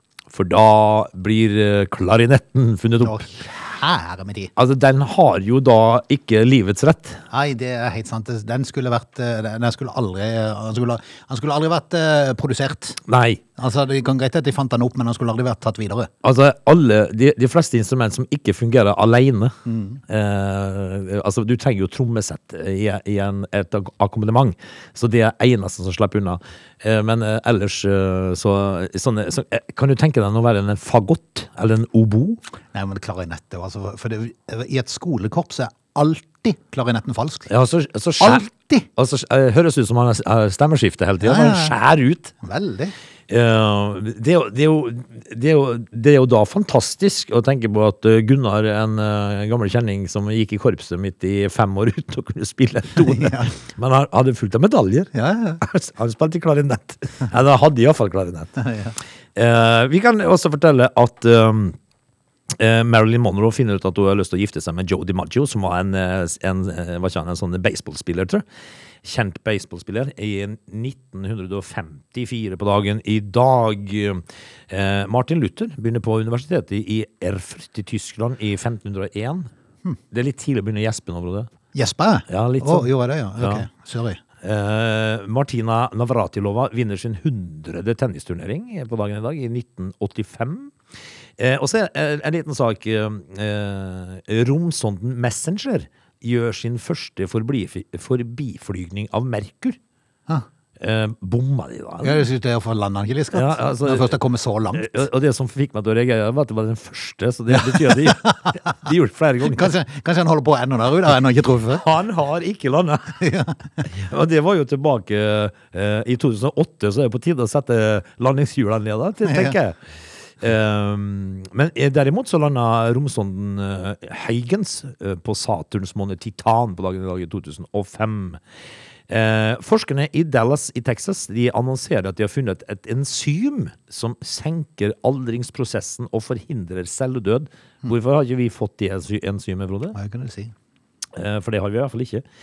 for da blir eh, klarinetten funnet Og opp. her er med de. Altså, den har jo da ikke livets rett. Nei, det er helt sant. Den skulle vært eh, Den skulle aldri eh, Han skulle, han skulle aldri vært eh, produsert. Nei. Altså, Det kan greit at de fant den opp, men han skulle aldri vært tatt videre. Altså, alle, de, de fleste instrument som ikke fungerer alene eh, Altså, du trenger jo trommesett i, i en, et ak- akkompagnement, så det er eneste som slipper unna. Eh, men eh, ellers eh, så, sånne, så eh, Kan du tenke deg å være en fagott eller en obo? Nei, men klarinett det var altså, For det, i et skolekorps er alltid klarinetten falsk. Ja, så, så skjær, Alltid. Altså, eh, høres ut som han har stemmeskifte hele tida. Ja, ja, ja. Han skjærer ut. Veldig. Eh, det, er jo- det, er jo, det, er jo, det er jo da fantastisk å tenke på at eh, Gunnar, en eh, gammel kjenning som gikk i korpset mitt i fem år uten å kunne spille en tone, Ja. men han hadde fullt av medaljer. Ja, ja. Han spilte klarinett. Eller han hadde iallfall klarinett. Eh, vi kan også fortelle at ehm, eh, Marilyn Monroe finner ut at hun har lyst til å gifte seg med Joe DiMaggio, som var en, eh, s- en, eh, hva kjenner, en sånn baseballspiller, tror jeg. Kjent baseballspiller i 1954 på dagen i dag. Eh, Martin Luther begynner på universitetet i Erfurt i Tyskland i 1501. Det er litt tidlig å begynne å gjespe nå, Frode. Jesper? Ja, litt Å, sånn. gjorde jeg det, ja. Ja. Ok, sorry. Eh, Martina Navratilova vinner sin 100. tennisturnering på dagen i dag, i 1985. Eh, og så er eh, en liten sak. eh, Eh, romsonden Messenger gjør sin første forblifi- forbiflygning av Merkur. Ja. Eh, bomma de da? eller? Jeg synes det er å få landa en gilliskatt. Ja, altså- Når jeg først har kommet så langt. Eh, Og det som fikk meg til å reagere, var at det var den første, så det betyr at de, de gjorde det flere ganger. Kanskje, kanskje han holder på ennå der ute, har ennå ikke truffet. Han har ikke landa! Og det var jo tilbake eh, i 2008, så er det på tide å sette landingshjulene ned, da, til- tenker jeg. Ehm, men eh, derimot så landa romsonden eh, Huygens eh, på Saturns måne Titan på dagen i dag i 2005. Eh, forskerne i Dallas i Texas de annonserer at de har funnet et enzym som senker aldringsprosessen og forhindrer celledød. Hvorfor har ikke vi fått det enzy- enzymet, Frode? Hva kan du si? Eh, For det har vi i hvert fall ikke.